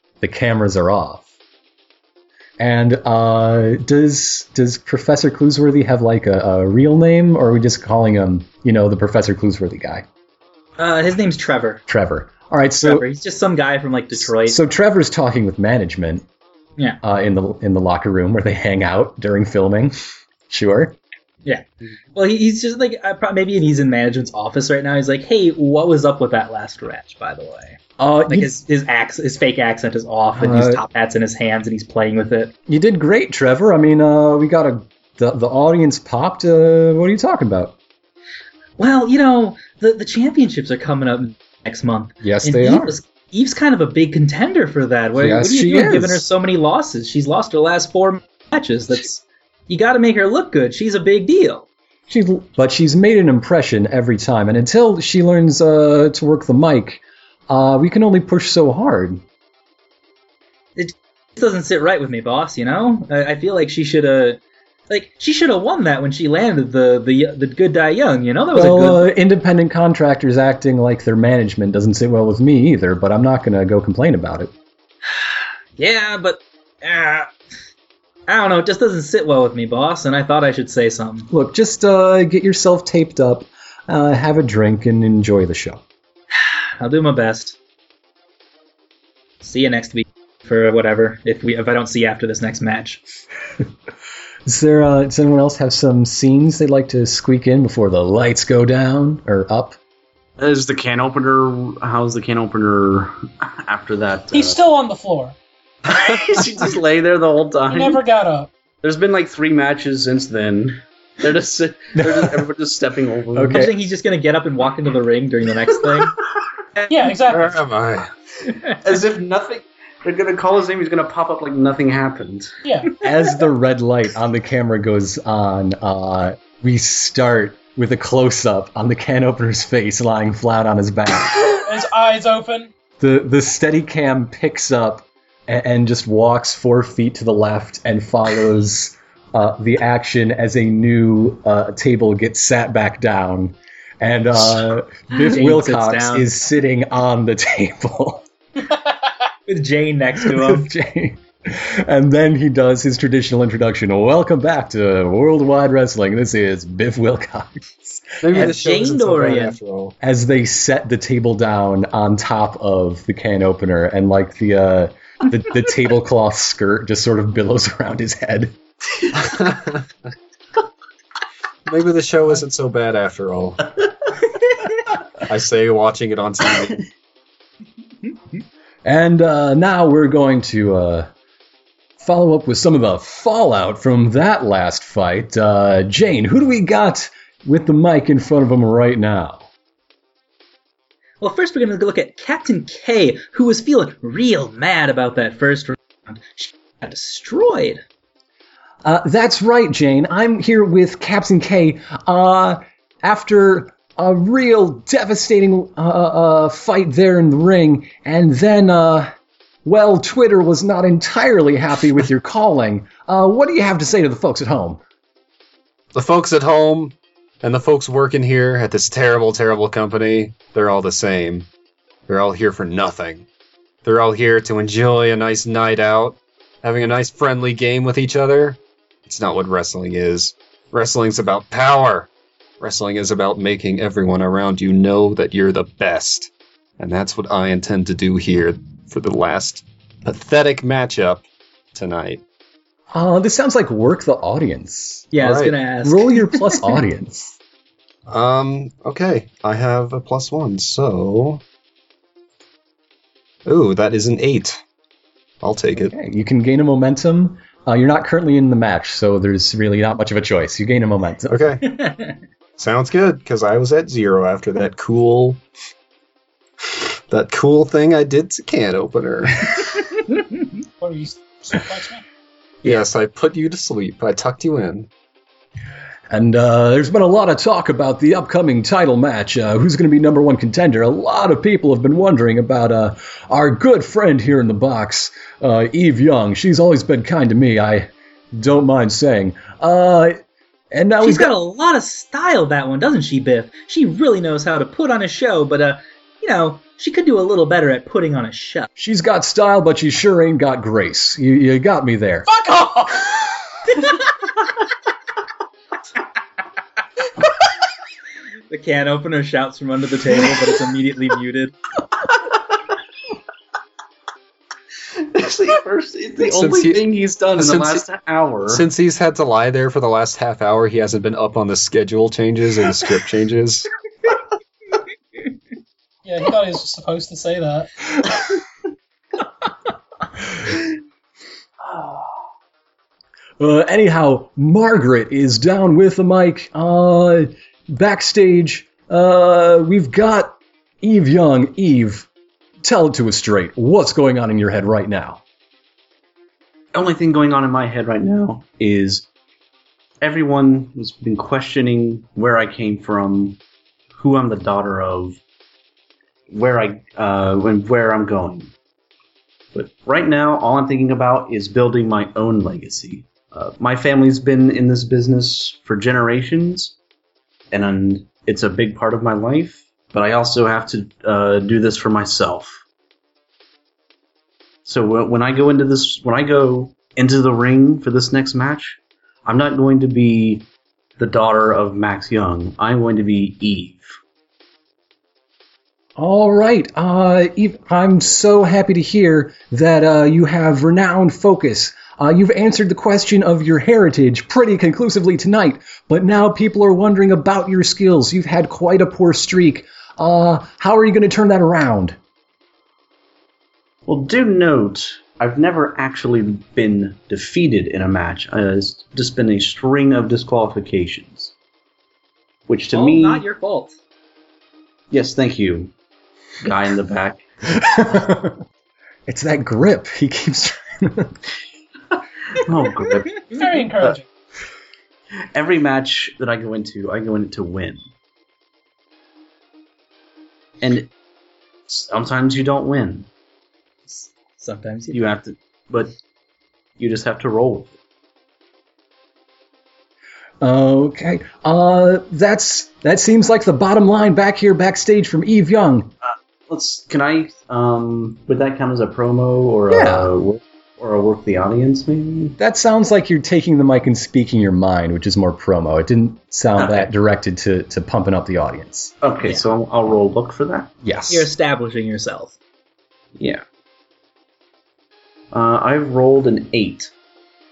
the cameras are off. And uh, does does Professor Cluesworthy have like a, a real name, or are we just calling him, you know, the Professor Cluesworthy guy, Uh, his name's Trevor. Trevor? All right, so Trevor. He's just some guy from like Detroit. So Trevor's talking with management. Yeah. Uh, in the in the locker room where they hang out during filming. Sure. well, he, he's just like uh, prob- maybe he's in management's office right now. He's like, hey, what was up with that last wretch, by the way? Uh, Like you, his his accent, his fake accent is off, and his Right. top hat's in his hands, and he's playing with it. you did great, Trevor. I mean, uh, we got a the, the audience popped. Uh, what are you talking about? Well, you know, the the championships are coming up next month, Yes, and they Eve are. was- Eve's kind of a big contender for that. What, Yes, what are you she doing, is. giving her so many losses? She's lost her last four matches. That's you got to make her look good. She's a big deal. She's, but she's made an impression every time, and until she learns uh, to work the mic, uh, we can only push so hard. this doesn't sit right with me, boss. You know, I, I feel like she should have, like she should have won that when she landed the the the good die young. You know, that was Well, a good. uh, independent contractors acting like their management doesn't sit well with me either, but I'm not gonna go complain about it. yeah, but uh, I don't know. It just doesn't sit well with me, boss. And I thought I should say something. Look, just uh, get yourself taped up, uh, have a drink, and enjoy the show. I'll do my best. See you next week for whatever. If we if I don't see you after this next match, Is there? Uh, does anyone else have some scenes they'd like to squeak in before the lights go down or up? Is the can opener? How's the can opener after that? uh, Uh, He's still on the floor. she just lay there the whole He time. never got up. There's been like three matches since then. They're just, they're just everyone just stepping over. them. Okay. I think he's just gonna get up and walk into the ring during the next thing. Yeah, exactly. Where Uh, um, am I? As if nothing. They're gonna call his name. He's gonna pop up like nothing happened. Yeah. As the red light on the camera goes on, uh, we start with a close up on the can opener's face lying flat on his back. His eyes open. the the steady cam picks up and, and just walks four feet to the left and follows uh, the action as a new uh, table gets sat back down. And uh, Biff Jane sits Wilcox down. is sitting on the table. with Jane next to him. Jane- and then he does his traditional introduction. Welcome back to Worldwide Wrestling. This is Biff Wilcox. Maybe As the show Jane isn't so bad Dorian. after all. As they set the table down on top of the can opener, and like the uh, the, the tablecloth skirt just sort of billows around his head. Maybe the show isn't so bad after all. I say watching it on TV. And uh, now we're going to uh, follow up with some of the fallout from that last fight. Uh, Jane, who do we got with the mic in front of him right now? Well, first we're going to look at Captain K, who was feeling real mad about that first round. She got destroyed. Uh, that's right, Jane. I'm here with Captain K. Uh, after a real devastating uh, uh, fight there in the ring, and then, uh, well, Twitter was not entirely happy with your calling. Uh, what do you have to say to the folks at home? The folks at home and the folks working here at this terrible, terrible company, they're all the same. They're all here for nothing. They're all here to enjoy a nice night out, having a nice friendly game with each other. It's not what wrestling is. Wrestling's about power. Wrestling is about making everyone around you know that you're the best. And that's what I intend to do here for the last pathetic matchup tonight. Uh, this sounds like work the audience. Yeah, I was Right. going to ask. Roll your plus audience. Um, okay. I have a plus one, so. Ooh, that is an eight. I'll take it. Okay, you can gain a momentum. Uh, you're not currently in the match, so there's really not much of a choice. You gain a momentum. Okay. Sounds good, because I was at zero after that cool. That cool thing I did to can opener. What are you? suplex me? yes, I put you to sleep. I tucked you in. And uh, there's been a lot of talk about the upcoming title match. Uh, who's going to be number one contender? A lot of people have been wondering about uh, our good friend here in the box, uh, Eve Young. She's always been kind to me. I don't mind saying. Uh, And now She's we've got a lot of style, that one, doesn't she, Biff? She really knows how to put on a show, but, uh, you know, she could do a little better at putting on a show. she's got style, but she sure ain't got grace. You you got me there. Fuck off! The can opener shouts from under the table, but it's immediately muted. It's the first. It's the Since only he- thing he's done in the since last hour. Since he's had to lie there for the last half hour, he hasn't been up on the schedule changes or the script changes. Yeah, he thought he was supposed to say that. Uh, anyhow, Margaret is down with the mic. Uh, backstage, uh, we've got Eve Young. Eve, tell it to us straight. What's going on in your head right now? the only thing going on in my head right now is everyone has been questioning where I came from, who I'm the daughter of, where I uh, and where I'm going. But right now, all I'm thinking about is building my own legacy. Uh, my family's been in this business for generations, and I'm- it's a big part of my life. But I also have to uh, do this for myself. So wh- when I go into this, when I go into the ring for this next match, I'm not going to be the daughter of Max Young. I'm going to be Eve. All right, uh, Eve, I'm so happy to hear that uh, you have renowned focus. Uh, you've answered the question of your heritage pretty conclusively tonight, but now people are wondering about your skills. You've had quite a poor streak. Uh, how are you going to turn that around? Well, do note, I've never actually been defeated in a match. Uh, it's just been a string of disqualifications, which to All me, Oh, not your fault. yes, thank you, guy in the back. it's that grip. He keeps. Oh, grip. Very encouraging. every match that I go into, I go in to win. And sometimes you don't win. Sometimes you You have to, but you just have to roll. okay. Uh, that's that seems like the bottom line back here backstage from Eve Young. Let's. Can I? Um, would that count as a promo or Yeah. a work, or a work the audience maybe? That sounds like you're taking the mic and speaking your mind, which is more promo. It didn't sound Okay. that directed to to pumping up the audience. Okay, Yeah. so I'll, I'll roll look for that. Yes. You're establishing yourself. Yeah. Uh, I've rolled an eight.